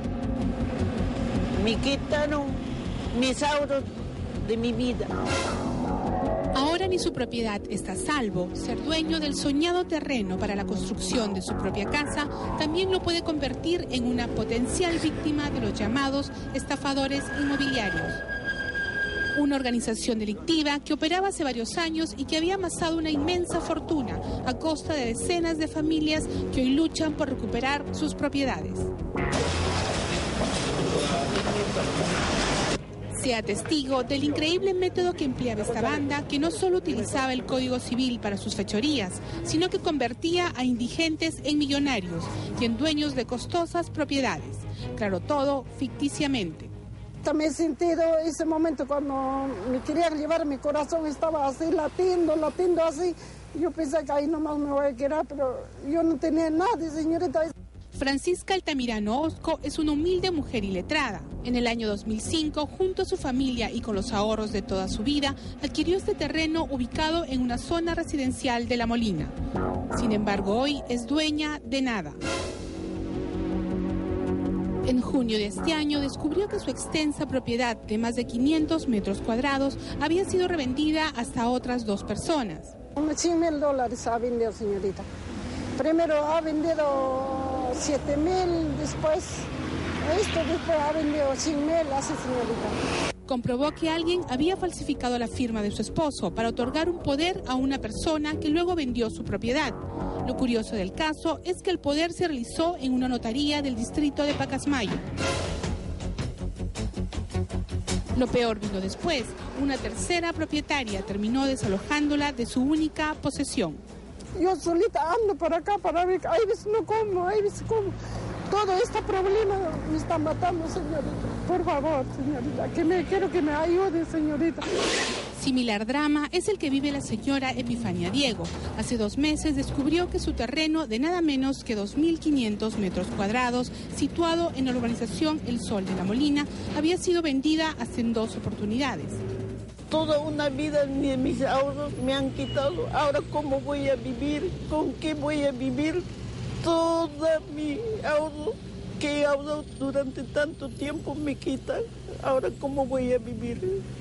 Me quitaron mis ahorros de mi vida. Ahora ni su propiedad está a salvo. Ser dueño del soñado terreno para la construcción de su propia casa también lo puede convertir en una potencial víctima de los llamados estafadores inmobiliarios. Una organización delictiva que operaba hace varios años y que había amasado una inmensa fortuna a costa de decenas de familias que hoy luchan por recuperar sus propiedades. sea testigo del increíble método que empleaba esta banda, que no solo utilizaba el Código Civil para sus fechorías, sino que convertía a indigentes en millonarios y en dueños de costosas propiedades. Claro, todo ficticiamente. También he sentido ese momento cuando me querían llevar, mi corazón estaba así, latiendo, latiendo así. Yo pensé que ahí nomás me voy a quedar, pero yo no tenía nada, señorita. Francisca Altamirano Osco es una humilde mujer iletrada. En el año 2005, junto a su familia y con los ahorros de toda su vida, adquirió este terreno ubicado en una zona residencial de La Molina. Sin embargo, hoy es dueña de nada. En junio de este año descubrió que su extensa propiedad de más de 500 metros cuadrados había sido revendida hasta otras dos personas. 100 mil dólares ha vendido, señorita. Primero ha vendido 7 mil, después esto después ha vendido 100 mil, así señorita. Comprobó que alguien había falsificado la firma de su esposo para otorgar un poder a una persona que luego vendió su propiedad. Lo curioso del caso es que el poder se realizó en una notaría del distrito de Pacasmayo. Lo peor vino después. Una tercera propietaria terminó desalojándola de su única posesión. Yo solita ando para acá para ver, hay veces no como, hay veces como. Todo este problema me está matando, señorita. Por favor, señorita, que me quiero que me ayude, señorita. Similar drama es el que vive la señora Epifania Diego. Hace dos meses descubrió que su terreno de nada menos que 2.500 metros cuadrados, situado en la urbanización El Sol de la Molina, había sido vendida en dos oportunidades toda una vida mis ahorros me han quitado. Ahora, ¿cómo voy a vivir? ¿Con qué voy a vivir? Toda mi ahorro que he durante tanto tiempo me quitan. Ahora, ¿cómo voy a vivir?